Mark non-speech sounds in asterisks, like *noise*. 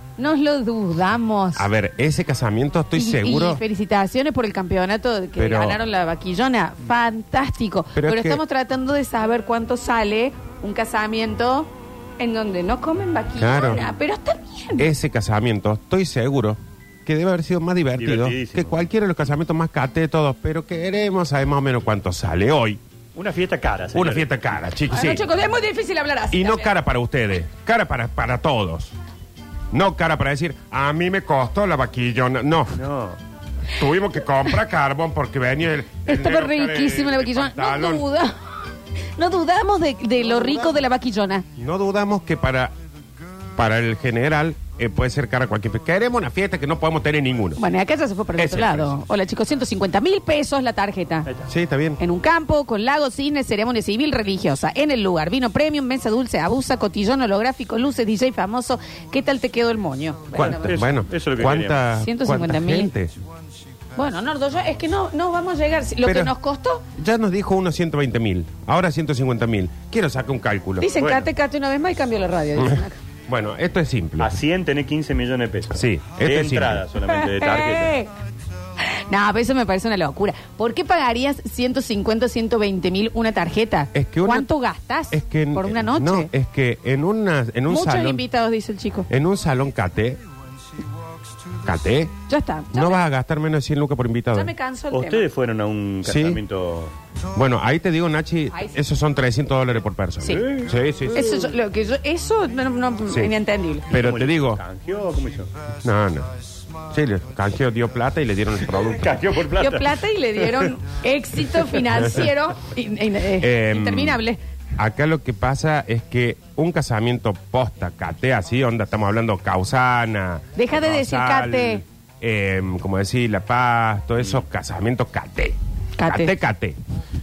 Nos lo dudamos. A ver, ese casamiento *laughs* estoy Y- seguro. Y felicitaciones por el campeonato de que Pero- ganaron la vaquillona. Fantástico. Pero Pero, es que- estamos tratando de saber cuánto sale un casamiento en donde no comen vaquillona. Claro. Eh, Pero está bien. Ese casamiento, estoy seguro que debe haber sido más divertido Divertidísimo. que cualquiera de los casamientos más cate de todos, pero queremos saber más o menos cuánto sale hoy. Una fiesta cara. Una señores. fiesta cara, chicos. Bueno, sí. chicos, es muy difícil hablar así. Y no también. cara para ustedes, cara para, para todos. No cara para decir, a mí me costó la vaquillona. No, No. tuvimos que comprar carbón porque venía el. el Estaba negro cara de- riquísima la de vaquillona. No, pantalón. duda, no dudamos de, de lo rico de la vaquillona. No dudamos que para, para el general eh, puede ser cara cualquier. Queremos una fiesta que no podemos tener ninguno. Bueno, acá ya se fue para el Ese otro lado. precio. Hola, chicos, 150 mil pesos la tarjeta. Sí, está bien. En un campo, con lago, cisne, ceremonia civil religiosa. En el lugar, vino premium, mesa dulce, abusa, cotillón holográfico, luces, DJ famoso. ¿Qué tal te quedó el moño? ¿Cuánta- Bueno, Eso- bueno, eso es lo que ¿cuánta, queríamos. 150 cuánta mil. gente? Bueno, Nardo, yo- es que no, no vamos a llegar. Lo Pero- que nos costó, Ya nos dijo unos 120 mil, ahora 150 mil. Quiero sacar un cálculo. dicen bueno. cate, cate una vez más y cambio la radio. dicen acá. *laughs* Bueno, esto es simple. A 100 tenés 15 millones de pesos. Sí, este de es entrada solamente, de *laughs* tarjeta. Eh. No, pero eso me parece una locura. ¿Por qué pagarías 150, 120 mil una tarjeta? Es que una- ¿Cuánto gastas Es que en- eh, por una noche? No, es que en, una, en un Muchos salón. Eh, invitados, dice el chico. En un salón cate. Cate. Ya está. Ya, No me, vas a gastar menos de 100 lucas por invitado. ya me canso el Ustedes fueron a un Sí. casamiento. Bueno, ahí te digo, Nachi, Ahí sí. esos son 300 dólares por persona. Sí. sí, sí. tema. Eso, yo- lo que yo, eso no, no- Mm. Sí. inentendible. Pero ¿Cómo te le- digo- ¿Canjeó? ¿Cómo hizo? No, no. Sí, le canjeó, dio plata y le dieron el *laughs* producto. Canjeó por plata. Dio plata y le *laughs* dieron éxito financiero in- in- eh, Em, interminable. Acá lo que pasa es que un casamiento posta, cate, así, onda, estamos hablando causana. Deja de decir Rosal, cate. em, como decir, La Paz, todos Mm. esos casamientos cate. Cate. Cate, cate.